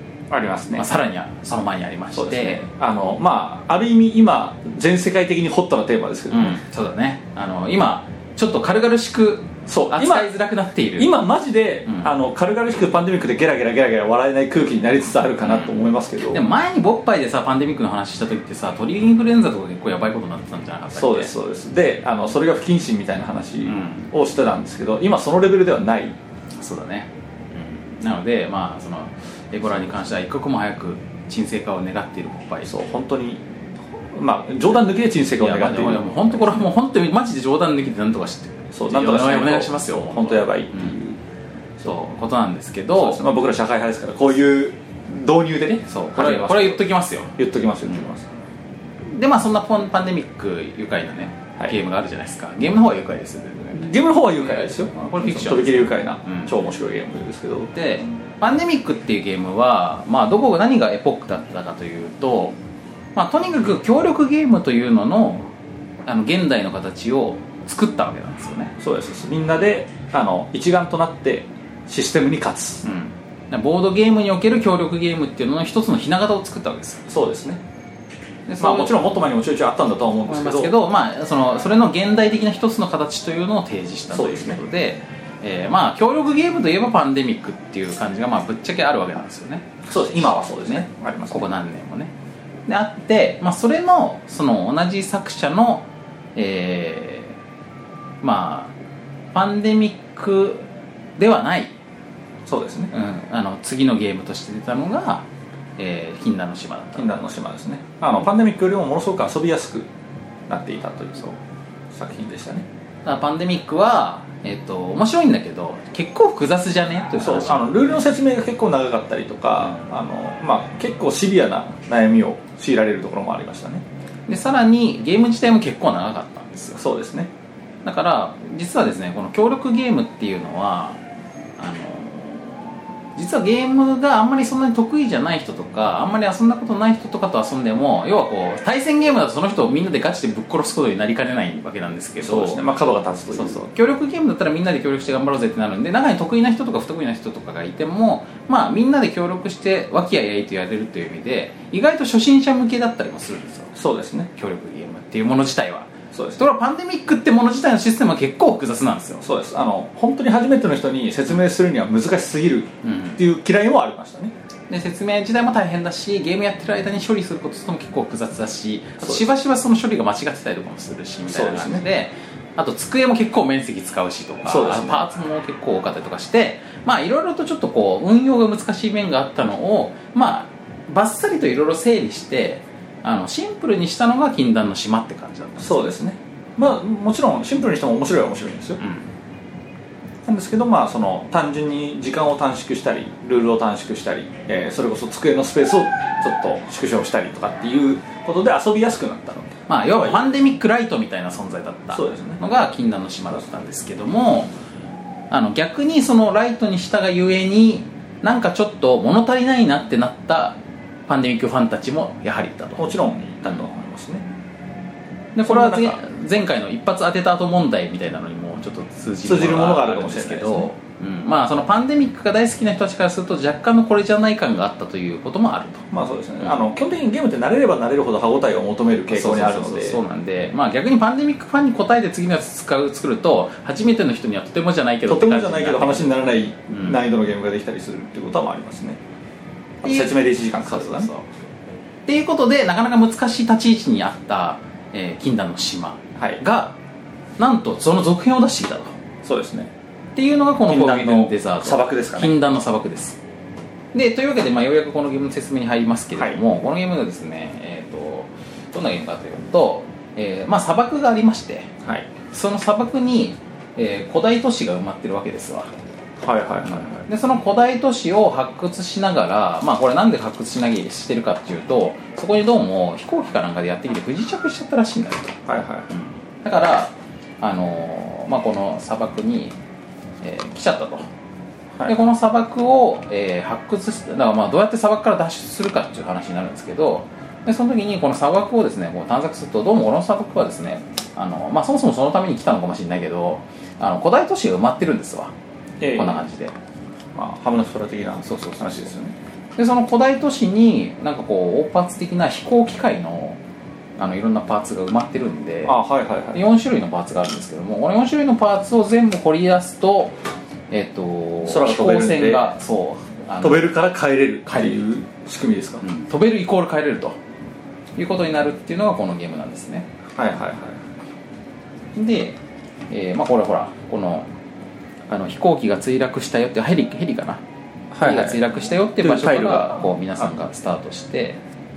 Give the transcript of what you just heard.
ありますね、まあ、さらにはその前にありましてそうですねあのまあある意味今全世界的にホットなテーマですけどうねん、、そうだねあの今ちょっと軽々しくそう今扱いづらくなっている今マジで、うんあの軽々しくパンデミックでゲラゲラゲラゲラ笑えない空気になりつつあるかなと思いますけど、でも前に「ボッパイ」でさパンデミックの話した時ってさ鳥インフルエンザとか結構やばいことになってたんじゃなかったっけそうですそうですであのそれが不謹慎みたいな話をしてたんですけど、今そのレベルではないそうだね、うん、なのでまあそのエボラに関しては一刻も早く沈静化を願っているポッパイそう本当にまあ冗談抜きで人生いがやま願あっでていもでるも本当これはもう本当にマジで冗談抜きでなんとかしてそうななんんととかかししないおと願いしますよ本当やばいっていううんそうことなんですけそうどですねまあ、僕ら社会派ですからこういう導入でねそうこれはこれは言っときますよ言っときます言っときます、でまあそんなポンパンデミック愉快なねはいゲームがあるじゃないですかゲームの方は愉快ですよねゲームの方は愉快ですよこれフィクションとびきり愉快な、うん超面白いゲームですけどでパンデミックっていうゲームは、まあ、どこが何がエポックだったかというと、まあ、とにかく協力ゲームというののあの現代の形を作ったわけなんですよね、そうですみんなであの一丸となってシステムに勝つうん、だからボードゲームにおける協力ゲームっていうのの一つのひな形を作ったわけですよそうですねでそまれあをもちろんもっと前にもちょいちょいあったんだとは思うんで思いすけますどけど、まあ、そのそれの現代的な一つの形というのを提示したということそでえーまあ、協力ゲームといえばパンデミックっていう感じが、まあ、ぶっちゃけあるわけなんですよねそうです今はそうですねありますこねこ何年もねであって、まあ、それのその同じ作者のえーまあパンデミックではない、そうですねうん、あの次のゲームとして出たのが「えー、禁断の島」だった禁断の島ですねあのパンデミックよりもものすごく遊びやすくなっていたというそう作品でしたねだからパンデミックは、えっと面白いんだけど結構複雑じゃねというそう話あのルールの説明が結構長かったりとか、あのまあ、結構シビアな悩みを強いられるところもありましたねでさらにゲーム自体も結構長かったんですよそうですねだから実はですねこの協力ゲームっていうのはあの実はゲームがあんまりそんなに得意じゃない人とかあんまり遊んだことない人とかと遊んでも要はこう対戦ゲームだとその人をみんなでガチでぶっ殺すことになりかねないわけなんですけどそうですね、まあ、角が立つというそうそう協力ゲームだったらみんなで協力して頑張ろうぜってなるんで中に得意な人とか不得意な人とかがいてもまあみんなで協力して和気あいあいとやれるという意味で意外と初心者向けだったりもするんですよそうですね協力ゲームっていうもの自体はそうですところがパンデミックってもの自体のシステムは結構複雑なんですよ、そうですあの本当に初めての人に説明するには難しすぎるうんっていう嫌いもありましたね、で説明自体も大変だしゲームやってる間に処理することとも結構複雑だしあそうとですしばしばその処理が間違ってたりとかもするしみたいなそ感うでじすであと机も結構面積使うしとか、そうですねパーツも結構多かったりとかしてまあいろいろとちょっとこう運用が難しい面があったのをまあバッサリといろいろ整理してあのシンプルにしたのが禁断の島って感じだったんですそうですねまあもちろんシンプルにしても面白いは面白いんですうよんなんですけどまあその単純に時間を短縮したりルールを短縮したり、えーそれこそ机のスペースをちょっと縮小したりとかっていうことで遊びやすくなったのでまあ、要はパンデミックライトみたいな存在だったそうですねのが禁断の島だったんですけどもあの逆にそのライトにしたがゆえになんかちょっと物足りないなってなったパンデミックファンたちもやはりいたともちろんだと思いますねでこれはそんな前中前回の一発当てた後問題みたいなのにもちょっと通じ通じるものがあるかもしれないですねあるんですけど、うん、まあそのパンデミックが大好きな人たちからすると若干のこれじゃない感があったということもあるとまあそうですね、うんあの基本的にゲームって慣れれば慣れるほど歯応えを求める傾向にあるのそでうそうそうそうそうなんで、まあ、逆にパンデミックファンに答えて次のやつ使う作ると初めての人にはとてもじゃないけどとてもじゃないけどって感話にならないん難易度のゲームができたりするってことはまあありますね、あといい説明で1時間そかかうるとそかうねそうっていうことでなかなか難しい立ち位置にあった、えー禁断の島はいがなんとその続編を出してきたとっそうですねていうのがこの禁断のコーヒーのデザート砂漠ですかね禁断の砂漠ですでというわけで、まあ、ようやくこのゲームの説明に入りますけれども、このゲームのですね、えー、とどんなゲームかというと、えーまあ、砂漠がありましてはいその砂漠に、えー古代都市が埋まってるわけですわはいはいはいはい、でその古代都市を発掘しながらまあこれなんで発掘しなきゃしてるかっていうとそこにどうも飛行機かなんかでやってきて不時着しちゃったらしいんだよはいはいだからあのーまあこの砂漠に、えー来ちゃったと、はいでこの砂漠を、えー発掘しだからまあどうやって砂漠から脱出するかっていう話になるんですけどでその時にこの砂漠をですねこう探索するとどうもこの砂漠はですねあの、まあ、そもそもそのために来たのかもしれないけどあの古代都市が埋まってるんですわええこんな感じでまあ、ハムのストラ的な話そうそうそうですよねでその古代都市になんかこう大発的な飛行機械のあのいろんなパーツが埋まってるんであはいはいはい4種類のパーツがあるんですけどもこの4種類のパーツを全部掘り出すと,、えっと空が飛べるんで飛行船がそうあの飛べるから帰れるって帰れるいう仕組みですか、うん飛べるイコール帰れるということになるっていうのがこのゲームなんですねはいはいはいで、えーまあ、これほらこのあの飛行機が墜落したよってヘリヘリかなはいはいヘリが墜落したよっていう場所かというタイルがらこう皆さんがスタートして